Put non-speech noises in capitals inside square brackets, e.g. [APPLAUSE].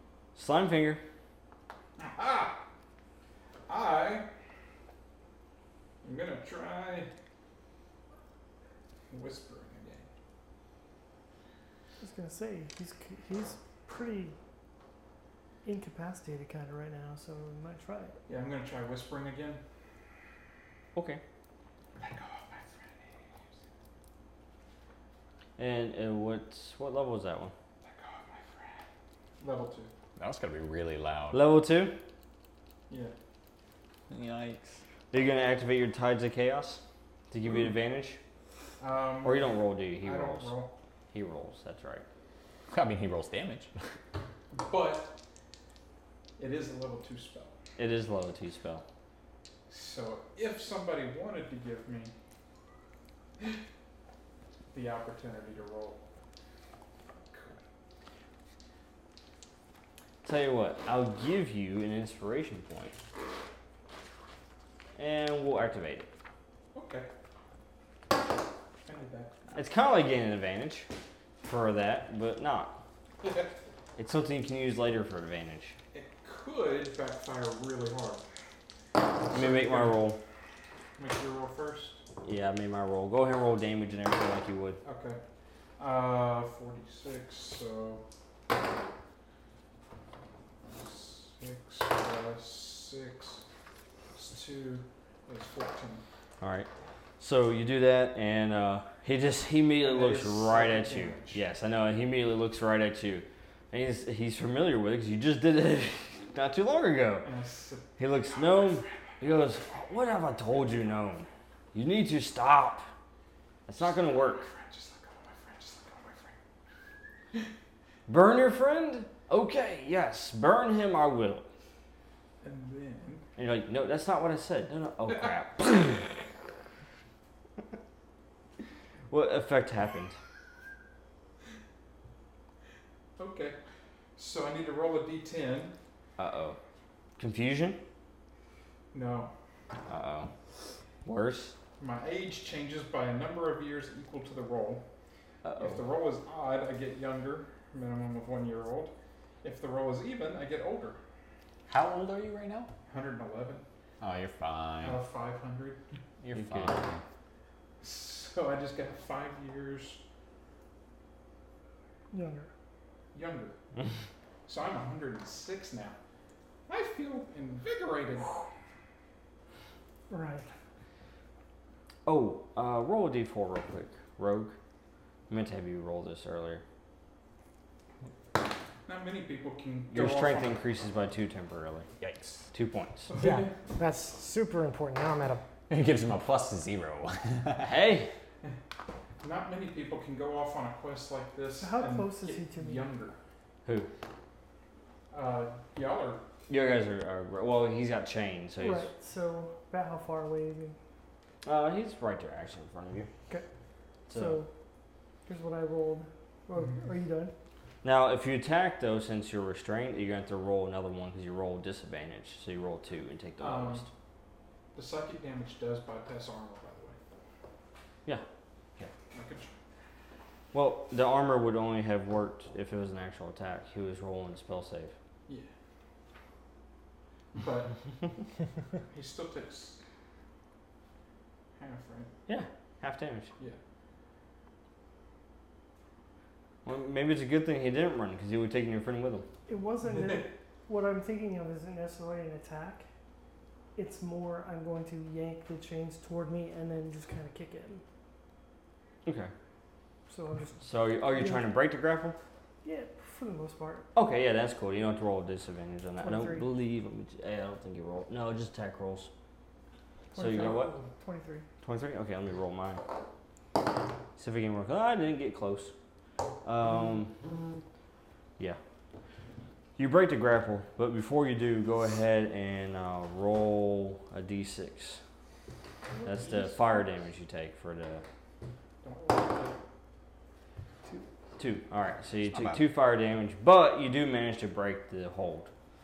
Slime finger. Ah, I am gonna try whispering again. I was gonna say he's c- he's pretty incapacitated kind of right now, so we might try it. Yeah, I'm gonna try whispering again. Okay. Let go of my friend. And, and what's what level is that one? Let go of my friend. Level two. That's gotta be really loud. Level two. Yeah. Yikes. Are you gonna activate your tides of chaos to give you an advantage, Um, or you don't roll? Do you? He I rolls. don't roll. He rolls. That's right. I mean, he rolls damage. But it is a level two spell. It is level two spell. So if somebody wanted to give me the opportunity to roll, Tell you what, I'll give you an inspiration point, and we'll activate it. okay. I need that. It's kind of like getting an advantage for that, but not. It's something you can use later for advantage. It could backfire really hard. Let me make my roll. Make your roll first. Yeah, I made my roll. Go ahead and roll damage and everything like you would. Okay. Uh, 46, so. 6 plus 6 plus 2 is 14. All right. So you do that, and uh, he just he immediately And it looks is right psychic at you. damage. Yes, I know. He immediately looks right at you, and he's he's familiar with it because you just did it [LAUGHS] not too long ago. And I said, He looks known. He goes, "What have I told you, known? You need to stop. It's not gonna work. friend, just let go of my friend, just let go of my friend. Burn your friend? Okay, yes, burn him. I will." And then. And you're like, "No, that's not what I said. No, no. Oh crap." [LAUGHS] what effect happened? Okay. So I need to roll a d10. Uh oh. Confusion? No. Uh oh. Worse? My age changes by a number of years equal to the roll. Uh If the oh. roll is odd, I get younger, minimum of one year old. If the roll is even, I get older. How old are you right now? 111 Oh, you're fine. out of 500. You're You fine. good. So I just got five years Younger. younger. so I'm 106 now. I feel invigorated. Right. Oh, uh, roll a d4 real quick. Rogue. I meant to have you roll this earlier. Not many people can. Go Your off strength on- increases by two temporarily. Yikes. Two points. [LAUGHS] Yeah, that's super important. Now I'm at a It gives him a plus [LAUGHS] zero. hey! Not many people can go off on a quest like this. How and close is get he to me? Younger. Who? Uh, y'all are You guys are, are. gr- Well, he's got chains, so he's. Right. So about how far away is he? Uh, he's right there, actually, in front of you. 'Kay. So. So here's what I rolled. Well, Mhm. Mm-hmm. Mm-hmm. Are you done? Now, if you attack, though, since you're restrained, you're going to have to roll another one because you roll disadvantage. So you roll two and take the Um, lowest. The psychic damage does bypass armor, by the way. Yeah. Yeah. I could tr- Well, the armor would only have worked if it was an actual attack. He was rolling a spell save. yeah. But [LAUGHS] he still takes half, right? Half damage. Yeah. Well, maybe it's a good thing he didn't run because he would have taken your friend with him. It wasn't. [LAUGHS] an- what I'm thinking of isn't necessarily an attack. It's more I'm going to yank the chains toward me and then just kind of kick it. Okay. So I'm just So are you, are you trying to break the grapple? yeah, for the most part. Okay, yeah, that's cool. You don't have to roll a disadvantage on that. I don't 23. believe. Let me, j- I don't think you roll. No, just attack rolls. So you got what? Twenty-three. 23? Okay, let me roll mine. See if we can work. Ah, I didn't get close. Um, yeah. You break the grapple, but before you do, go ahead and uh, roll a d6. That's the fire damage you take for the Don't worry. two. All right, so you It's not took bad. two fire damage, but you do manage to break the hold.